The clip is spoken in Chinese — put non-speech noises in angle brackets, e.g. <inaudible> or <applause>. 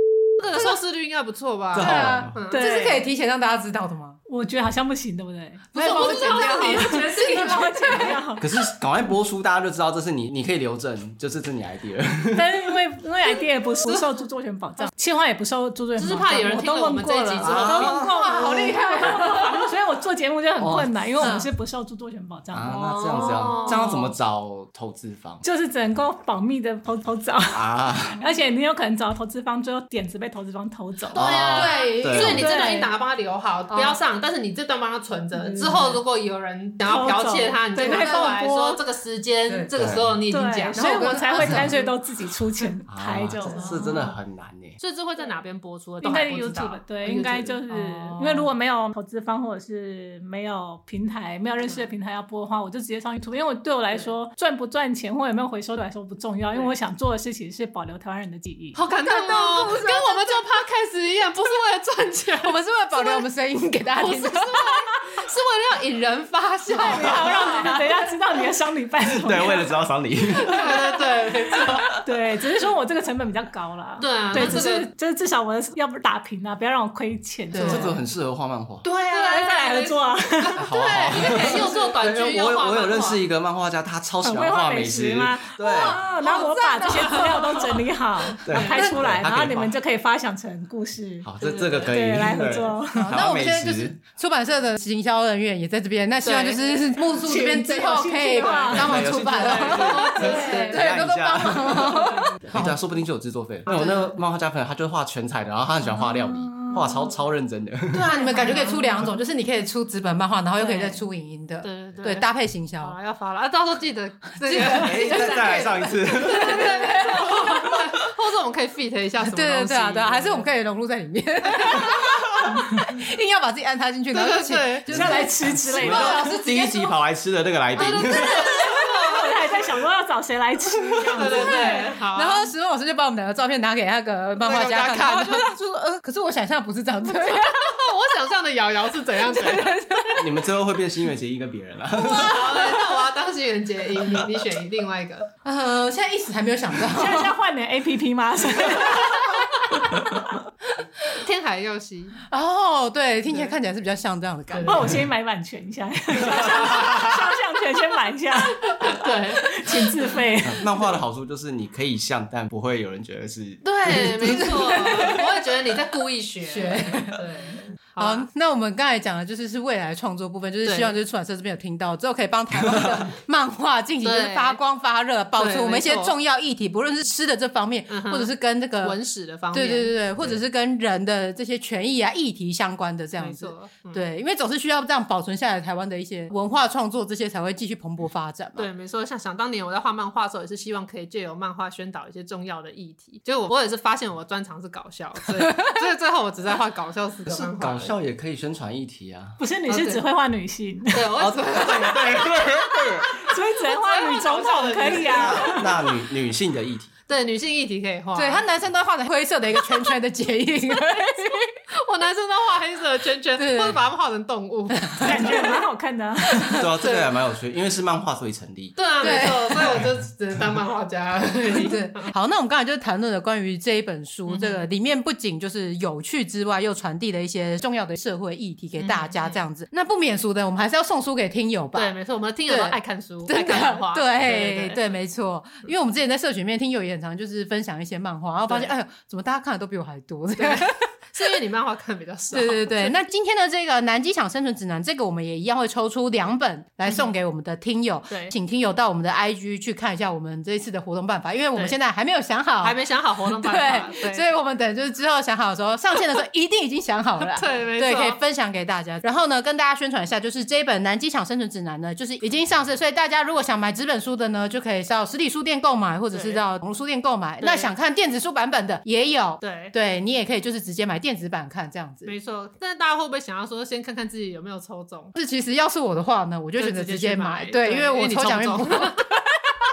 这个嗯收视率应该不错吧？这对好啊玩。对，这是可以提前让大家知道的吗？我觉得好像不行，对不对？不是，我剪掉你好了，全是你 <laughs> 帮我剪 <laughs> 掉。可是赶快播出，大家就知道这是你，你可以留证，就这是你 idea。但是因为因为 idea 也不不受著作权保障，企划也不受著作权保障，只是怕有人听了我我都们问这过一了集之后，哦啊，啊听过哇，好厉害！所以我做节目就很困难，因为我嗯们是不受著作权保障啊，的，那这样这哦样，这样怎么找投资方就是只能够保密的投投找，啊？ <laughs> 嗯而且你有可能找投资方，最后点子被投资方偷走。对哦啊，对对所以你嗯这段音档要帮他留好，不要上，但是你这段帮他存着，之后如果有人想要剽窃他，你对再拿再出来放播说这个时间对、这个时候你已经讲对，了，所以然后我跟才会干脆嗯都自己 <laughs> 出钱拍这种啊。是真的很难欸呢。所以这会在哪边播出？啊应该是都还不知道 YouTube 对，哦应该 YouTube 就是哦因为如果没有投资方或者是没有平台、没有认识的平台要播的话，我就直接上 YouTube。因为我对我来说，赚不赚钱或有没有回收对我来说不重要，因为我想做的事情是保留台湾人的记 <laughs> 忆。好感动哦，跟我们做 podcast 一样，不是为了赚 <laughs> 钱，我们是为了保留我们声音给大家不听是是为。是为了要引人发笑，好让人家知道你的商礼拜什么对，样。为了知道赏礼，对对对，没错， <laughs> 对，只是说我这个成本比较高啦。对啊，对，那只这个是就是至少我的要不打平啊，不要让我亏钱。对这个很适合画漫画。对啊，再来合作啊，好啊好啊对，因为可以又做短 <laughs> 剧，对又我画有漫画我有认识一个漫画家，他超喜很欢哦会画美食吗？对，哇然后我把这些资料都整理好， <laughs> 对然后拍出来，对他可以然后你们画就可以发想成故事。好，这这个可以对来合对作然后那我们美现在就食是出版社的行销人员也在这边，那希望就是是木树这边之后可以帮忙出版了。对 <laughs> 对看一多多下帮忙。哎对啊，说不定就有制作费。那我那个漫画家朋友，他就画全彩的，然后他很喜欢画料理，画超超认真的。对啊，你们感觉可以出两种，就是你可以出纸本漫画，然后又可以再出影音的，对对对，搭配行好销。了，要发了啊！到时候记 <laughs> 得这个，哎， <laughs> 再再来上一次，或者我们可以 fit 一下什么对东对西对啊，对啊，还是我们可以融入 <laughs> 在里面， <laughs> 硬要把自己安插进去，然后就请对对对就是是要来 <laughs> 吃之类你的。老们师直接第一集跑来吃的那个来宾，我还在想说要找谁来吃，对对 <laughs> 对，好啊。然后石文老师就把我们两个照片拿给那个漫画家看，然那后个漫画家看啊就他就说：“呃，可是我想象不是这样子。 <laughs> 我想象的瑶瑶是怎样怎样。 <laughs> 你们最后会变新垣结衣跟别人了。 <laughs> 好嘞那我要当新垣结衣，你你选另外一个。”呃，现在一时还没有想到。现在是要换点 A P P 吗？ <laughs> 是天海佑希，哦，对，听起来看起来是比较像这样的感觉。那我先买版权一下， <laughs> 肖像权先买一下，对请自费。漫画的好处就是你可以像，但不会有人觉得是。对，没错，我也觉得你在故意学。学对，好好啊，，那我们刚才讲的就是是未来创作部分，就是对希望就是出版社这边有听到之后，可以帮台湾的漫画进行就是对发光发热，保对存我们一些没错重要议题，不论是吃的这方面，嗯哼或者是跟这个文史的方面，对对对对，或者是跟人的这些权益啊议题相关的这样没子。错，嗯对，因为总是需要这样保存下来台湾的一些文化创作，这些才会继续蓬勃发展嘛。对，没错。像想当年我在画漫画的时候，也是希望可以借由漫画宣导一些重要的议题。结果我也是发现我的专长是搞笑， <laughs> 所以所以最后我只在画搞笑式可的是漫画。搞，笑也可以宣传议题啊。不是，你是只会画女性，对，我哦也只会所以只能画女总统可以啊。那女女性的议题，对女性议题可以画，啊对他男生都画的灰色的一个圈圈的结 <laughs> 印，我男生都画黑色的圈圈，对或者把他们画成动 <laughs> 物。感觉蛮好看的啊，对啊，这个还蛮有趣，因为是漫画所以成立。对啊，对没错，所以我就只能当漫画家。 <laughs> 对，嗯好，那我们刚才就谈论了关于这一本书，这个里面不仅就是有趣之外，又传递了一些重要的社会议题给大家，这样子。那不免俗的，我们还是要送书给听友吧。对，没错，我们的听友都嗯对爱看书，爱真看漫的画，，对对对，嗯没错，因为我们之前在社群里面听友也很常就是分享一些漫画，然后发现，对哎呦，怎么大家看的都比我还多？是因为你漫画看比较少。对 <laughs> 对对，那今天的这个南机场生存指南，这个我们也一样会抽出两本来送给我们的听友，对请听友到我们的 IG 去看一下我们这一次的活动办法，因为我们对现在还没有想好，还没想好活动办法，对，所以我们等就是之后想好的时候，上线的时候一定已经想好了。 <laughs> 对没对，错可以分享给大家。然后呢，跟大家宣传一下，就是这一本《南机场生存指南》呢，就是已经上市，所以大家如果想买纸本书的呢，就可以到实体书店购买，或者是对到网络书店购买。对那想看电子书版本的也有，对对你也可以就是直接买电子版看这样子。没错。但是大家会不会想要说，先看看自己有没有抽中？这其实要是我的话呢，我就就选择直接直接去买，买对，对因因为为我你抽奖抽运不不 <laughs> 够。